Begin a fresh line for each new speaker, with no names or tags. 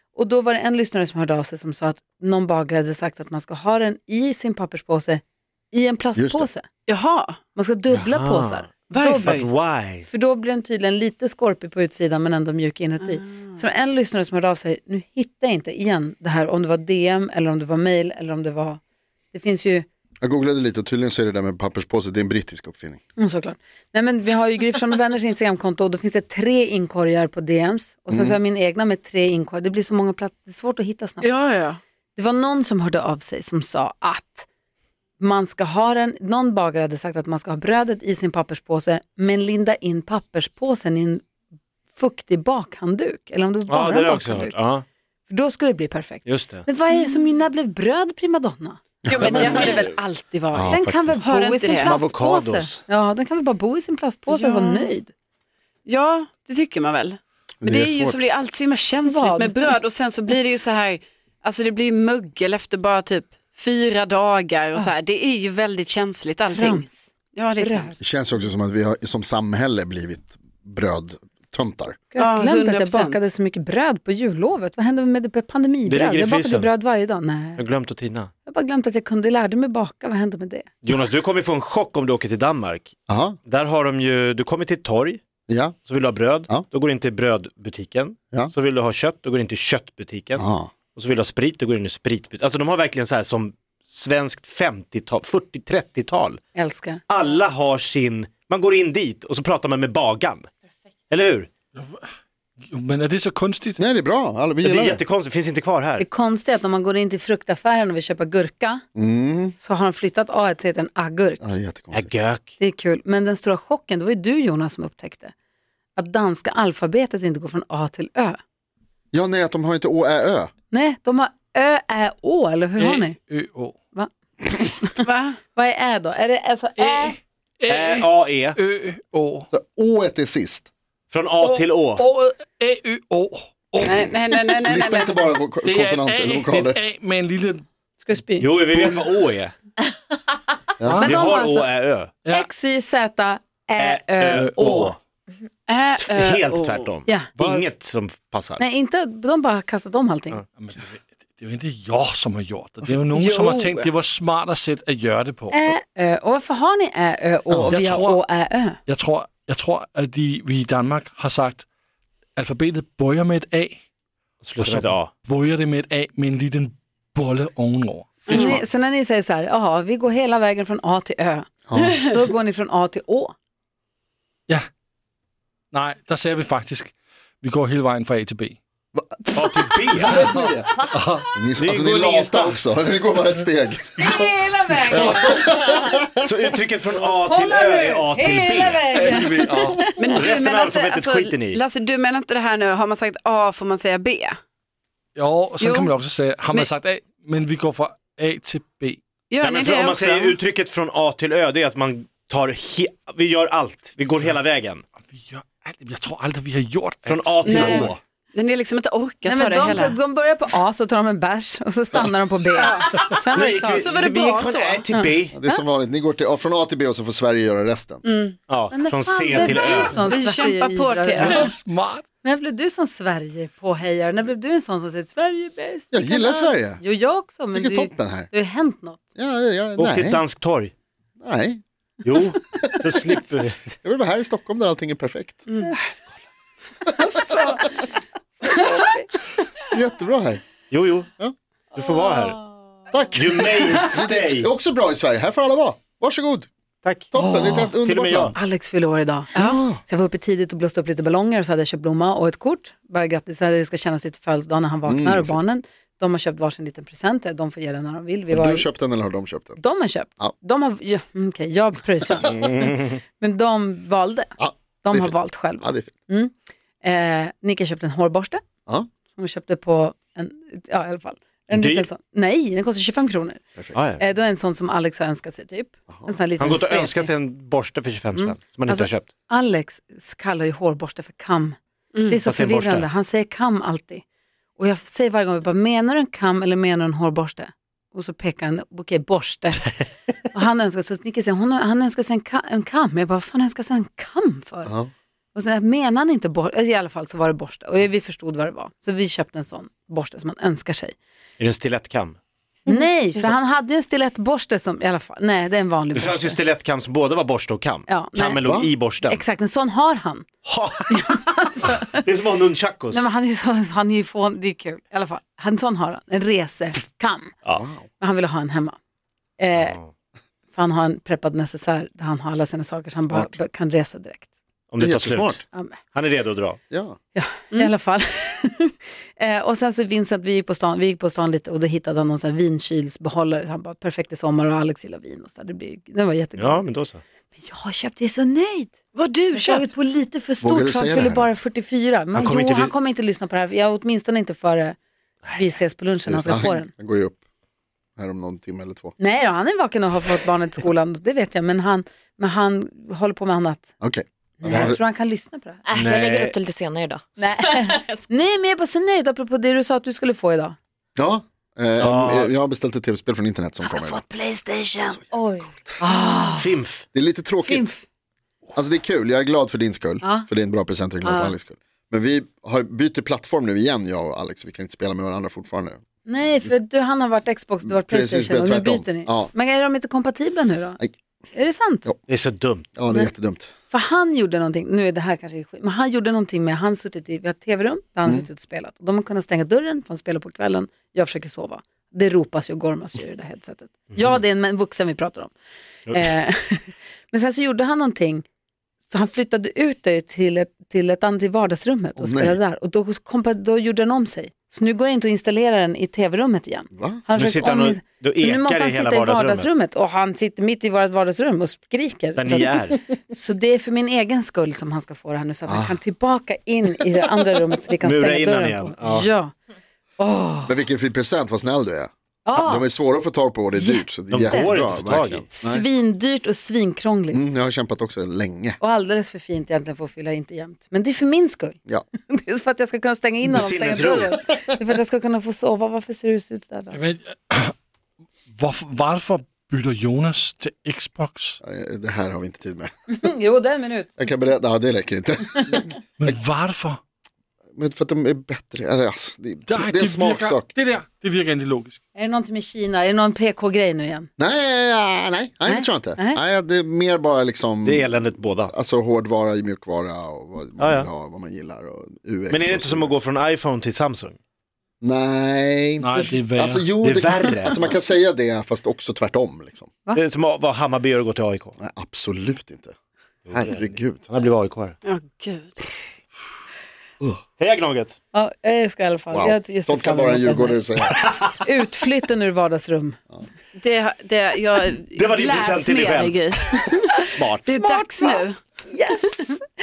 Och då var det en lyssnare som hörde av sig som sa att någon bagare hade sagt att man ska ha den i sin papperspåse i en plastpåse.
Jaha,
Man ska dubbla påsar.
But
varför?
why?
För då blir den tydligen lite skorpig på utsidan men ändå mjuk inuti. Så en lyssnare som hörde av sig, nu hittar jag inte igen det här om det var DM eller om det var mail eller om det var, det finns ju,
Jag googlade lite och tydligen så är det där med papperspåse, det är en brittisk uppfinning.
mm, såklart. Nej men vi har ju Gryfsson och vänners Instagramkonto och då finns det tre inkorgar på DMs och sen så har jag min egna med tre inkorgar, det blir så många platser, det är svårt att hitta snabbt.
Ja, ja.
Det var någon som hörde av sig som sa att man ska ha den, någon bagare hade sagt att man ska ha brödet i sin papperspåse men linda in papperspåsen i en fuktig bakhandduk. Eller om det var bara
Ja, det
en
har jag också hört.
bakhandduk.
Ja,
För då skulle det bli perfekt.
just det.
Men vad är det som,
Mm.
när blev bröd primadonna?
Jo, men det har det väl alltid varit.
den kan väl
Har
bo i
inte
sin
det?
plastpåse?
Avocados.
Ja, den kan väl bara bo i sin plastpåse och vara nöjd.
Ja, det tycker man väl. Men det,
det är
är, ju
svårt.
så blir allt så himla känsligt
Vad?
med bröd och sen så blir det ju så här, alltså det blir mögel efter bara typ fyra dagar och så här. Det är ju väldigt känsligt allting.
Trams.
Ja, det är
Bröd.
trams.
Det känns också som att vi har som samhälle blivit brödtöntar.
Jag har
Ja,
glömt att jag
100%.
bakade så mycket bröd på jullovet. Vad hände med det pandemibröd?
Det ligger i
jag bakade
frysen.
bröd varje dag. Nej,
Jag har glömt att tina.
jag har bara glömt att jag kunde, lärde mig baka. Vad hände med det?
Jonas, du kommer få en chock om du åker till Danmark.
Aha,
Där har de ju, du kommer till ett torg,
ja,
så vill du ha bröd,
Ja.
då går du in till brödbutiken.
Ja.
Så vill du ha kött, då går du in till köttbutiken.
aha.
Och så vill du ha sprit, då går du in i spritbutiken. Alltså de har verkligen så här som svenskt 50-tal, 40-30-tal.
Älskar.
Alla har sin, man går in dit och så pratar man med bagaren. Eller hur?
Jo, men är det så konstigt?
Nej, det är bra. Alla, vi
Det
gillar
är
det.
jättekonstigt, finns inte kvar
Det
här.
konstiga är att när man går in till fruktaffären och vill köpa gurka så har de flyttat A till en agurk.
Ja, det är jättekonstigt.
Agök.
Det är kul. Men den stora chocken, det var ju du Jonas som upptäckte att danska alfabetet inte går från A till Ö.
Ja, nej, att de har inte å, ä, ö.
Nej, de har Ö, Ä, Å, eller hur
Eh.
har ni?
Ö, Å.
Va?
Vad är Ä då? Är det alltså
Eh.
Ä?
Ä, Äh, A-E.
Ö, Å.
Så, ået är sist.
Från A till Å.
Å, Ä, Ö, Å. Å.
Nej, nej, nej, nej, nej,
Lista
nej.
inte bara vo-
Det är ett
konsonanter eller
Ä, det är
vokaler.
ett Ä med en liten...
Ska du spy?
Jo, vi vet vad Å är.
Men
Vi
de har
har Å,
alltså
Ä, Ö.
Ja.
X, Y, Z, Ä,
Ä,
Ö,
Ö, Å.
Ä, ö, å.
Helt tvärtom.
Ja.
Inget som passar.
Nej, inte, de bara kastat om allting.
Men det, det är ju inte jag som har gjort det. Det är ju någon som har tänkt det var smartare sätt att göra det på.
Ä, Ö, och varför har ni Ä, Ö, Å och
Jag
vi har
tror-
Å, Ä, Ö?
Jeg tror, jeg tror at de, vi i Danmark har sagt, alfabetet bøjer med et A, og
Slutar med ett
så
A.
bøjer det med et A med en liten bolle ovenover.
Så, ni, så när ni säger så här, jaha, vi går hela vägen från A till Ö, då går ni från A till Å.
Ja. Nej, der ser vi faktisk, vi går hele vejen fra A til B.
A till B?
Sett ni det? Ni, alltså, ni
går
är lata
ingenstans.
också, vi går bara ett steg.
Hela vägen!
Så uttrycket från A till
Hålla
Ö
nu,
är A till B?
hela vägen.
A till B, ja.
Men du
Resten
menar
av
inte,
alfabetet
alltså,
skiter ni i.
Lasse, du menar inte det här nu, har man sagt A får man säga B?
Ja, och sen
Jo.
kan man också säga, har man
Men-
sagt A, men vi går från A till B.
Gör
Nej,
ni det
men för om man
också?
säger uttrycket från A till Ö, det är att man tar, he- vi gör allt, vi går hela vägen.
Vi gör aldrig, jag tror aldrig vi har gjort
Från
allt.
A till
Nej.
Å.
Men det är liksom inte orkat
Nej,
ta
men
det
de,
hela.
tog, de börjar på A, så tar de en bärs och så stannar de på B. Sen är det klart.
Så var det
vi
bra
gick från
så?
Ä till B,
Det är som vanligt, ni går till, ja, från A till B och så får Sverige göra resten.
ja,
Men när
från
fan
C
blev
till
du
Ö.
sån
Vi kämpar på
Sverigeivrare?
till Ö.
Det är Smart.
När blev du som Sverige påhejare? När blev du en sån som säger Sverige är bäst?
Jag gillar Sverige.
Jo, jag också. Men
Tycker
du,
toppen här.
det har ju hänt något.
Ja, ja,
Åk till
nej,
ett danskt torg.
nej,
Jo, då slipper vi.
jag vill vara här i Stockholm där allting är perfekt. Jättebra här.
Jo, jo.
Ja.
Du får vara här.
Tack.
You may
Det
stay.
är också bra i Sverige, här får alla vara. Varsågod,
Tack.
toppen, det är ett helt
Ah, Till och
underbart
med jag.
land.
Alex fyller år idag. Så jag var uppe tidigt och blåste upp lite ballonger och så hade jag köpt blomma och ett kort. Bara grattis, så här, det ska kännas lite födelsedag när han vaknar
Mm.
och barnen. De har köpt varsin liten present, de får ge den när de vill. Vi
Du
var Mm.
har köpt den eller har de köpt den?
De har köpt.
Ja.
De har, ja, mm, okej, jag pröjsade. Men de valde.
Ja,
De
det är
har
fint.
valt själva.
Ja, det är fint.
Eh, Nika köpte en hårborste
Ja.
som hon köpte på en, ja i alla fall. En
Dyr.
liten sån. Nej, den kostar 25 kronor.
Ja, ja.
Eh, det var en sån som Alex har önskat sig typ. En sån här liten
Han har gått och
spretig.
önskat sig en borste för 25 spänn som han inte
Alltså,
har köpt.
Alex kallar ju hårborste för kam. Det är så
Fast det är en borste.
förvirrande. Han säger kam alltid. Och jag säger varje gång, jag bara, menar du en kam eller menar du en hårborste? Och så pekar han, okej borste. och han önskar sig, Nicky säger, hon, han önskar sig en, ka, en kam. Jag bara, vad fan önskar sig en kam för?
Ja.
Och sen menar han inte borste, i alla fall så var det borste. Och vi förstod vad det var. Så vi köpte en sån borste som man önskar sig.
Är det en stilettkam?
Nej, för han hade ju en stilettborste som, i alla fall, nej det är en vanlig
Det
borste.
fanns ju stilettkam som både var borste och kam.
Ja, nej.
Kammen låg
Va?
i borsten.
Exakt, en sån har han.
Det är som att ha nunchakos.
Nej, men han är ju så, han är ju fån, det är kul. I alla fall, han sån har han, en resekam.
Ja.
Men han ville ha en hemma. Eh, för han har en preppad necessär där han har alla sina saker så han bara, bara kan resa direkt.
Om det tar
Jättesmart.
slut.
Ja, men,
Han är redo att dra.
Ja.
I alla fall. eh, och sen så Vincent, vi gick, på stan, vi gick på stan lite och då hittade han någon sån här vinkylsbehållare. Så Han bara, perfekt i sommar och Alex gillar vin och så där. Det, blir, det var jätteglad.
Ja, men då så.
Men jag har köpt, jag är så nöjd.
Vad du
Jag
köpt?
på lite för
Vågar
stort
du
för han
säga det
fyller
här?
bara 44. Men han
Han kommer
jo,
inte ly-
han kommer inte lyssna på det här. Jag åtminstone inte före vi ses på lunchen. Han ska få den.
Den går ju upp här om någon timme eller två.
Nej, då, han är vaken och har fått barnet till skolan. Det vet jag. Men han, men han håller på med annat.
Okej.
Nej, jag tror han kan lyssna på det här.
Äh, jag lägger upp det lite senare idag.
Nej. Nej, men jag är bara så nöjd apropå det du sa att du skulle få idag.
Ja, eh,
Ja.
jag har beställt ett tv-spel från internet som kommer.
Oj. Ah.
Fimf.
Det är lite tråkigt.
Fimf.
Alltså det är kul, jag är glad för din skull. För det är en bra present och jag är glad för Alex skull. Men vi har byter plattform nu igen, jag och Alex. Vi kan inte spela med varandra fortfarande.
Nej, för du, han har varit Xbox, du har varit
Precis,
Playstation och nu
tvärtom.
byter ni.
Ja.
Men är de inte kompatibla nu då?
Nej.
Är det sant?
Ja.
Det är så dumt.
Ja, det är jättedumt.
För han gjorde någonting, nu är det här kanske skit, men han gjorde någonting med, han suttit i, vi har ett tv-rum där
Mm.
han suttit och spelat. De har kunnat stänga dörren, för han spelar på kvällen, jag försöker sova. Det ropas ju och gormas ju i det där headsetet.
Mhm.
Ja, det är en- en vuxen vi pratar om. Eh, men sen så gjorde han någonting, så han flyttade ut det till ett, till ett annat, till vardagsrummet och
Åh,
spelade
nej.
där. Och då, kompa, då gjorde den om sig. Så nu går det inte att installera den i tv-rummet igen.
Va?
Han
Så nu
försökte
sitter han och-
omin-
då
så nu
ekar
måste
det
han
i hela
sitta i
vardagsrummet.
vardagsrummet och han sitter mitt i vårt vardagsrum och skriker.
Där
Så-
ni är.
så det är för min egen skull som han ska få det här nu så att
Ah.
han kan tillbaka in i det andra rummet så vi kan
Mura
stänga
in han
dörren
igen.
på.
Ah.
Ja.
Ja.
Men vilken fin present, vad snäll du är.
Ja.
De är svåra att få tag på och det är dyrt. Så det är
De
jättebra,
går inte att få tag i.
verkligen. Nej.
Svindyrt och svinkrångligt.
Mm, jag har kämpat också länge.
Och alldeles för fint egentligen för att fylla inte jämt. Men det är för min skull.
Ja.
Det är för att jag ska kunna stänga in honom och stänga
Sinnesro.
dörren. Det är för att jag ska kunna få sova. Varför ser det ut sådär?
Jag vet, varför, varför byter Jonas till Xbox?
Det här har vi inte tid med.
Mm, Jo, det är en minut.
Jag kan berätta, ja, det räcker inte.
Men varför?
Men för att de är bättre, eller, alltså, det, är- det är
typ,
en
virker,
smaksak.
det, där, det virker inte logiskt.
Är det någonting med Kina? Är det någon PK-grej nu igen?
Nej, nej, nej, nej, det
Nej.
tror jag inte.
Nej.
Nej. det är mer bara liksom
Det är eländet båda.
alltså, hårdvara, mjukvara och vad man,
Ja, ja.
Vill ha, vad man gillar. Och UX
Men är
och
det inte
så
som att gå från iPhone till Samsung?
Nej, inte.
Nej, det är värre.
Alltså, jo,
Det är värre.
Alltså, man kan säga det, fast också tvärtom. Liksom.
Det är som att vara Hammarby och gå till AIK.
Nej, absolut inte. Herregud.
Han har blivit AIK.
Ja, gud.
Heja Gnaget!
Ja, jag älskar i alla fall.
Wow.
Jag, jag ser
Sånt kan
fram
bara en
emot den här.
djurgårdare säga.
Utflytten ur vardagsrum.
Det, det, jag
Det var din
gläds
present till dig
med
själv.
Gry.
Smart.
Det är
Smart,
dags
va?
nu.
Yes!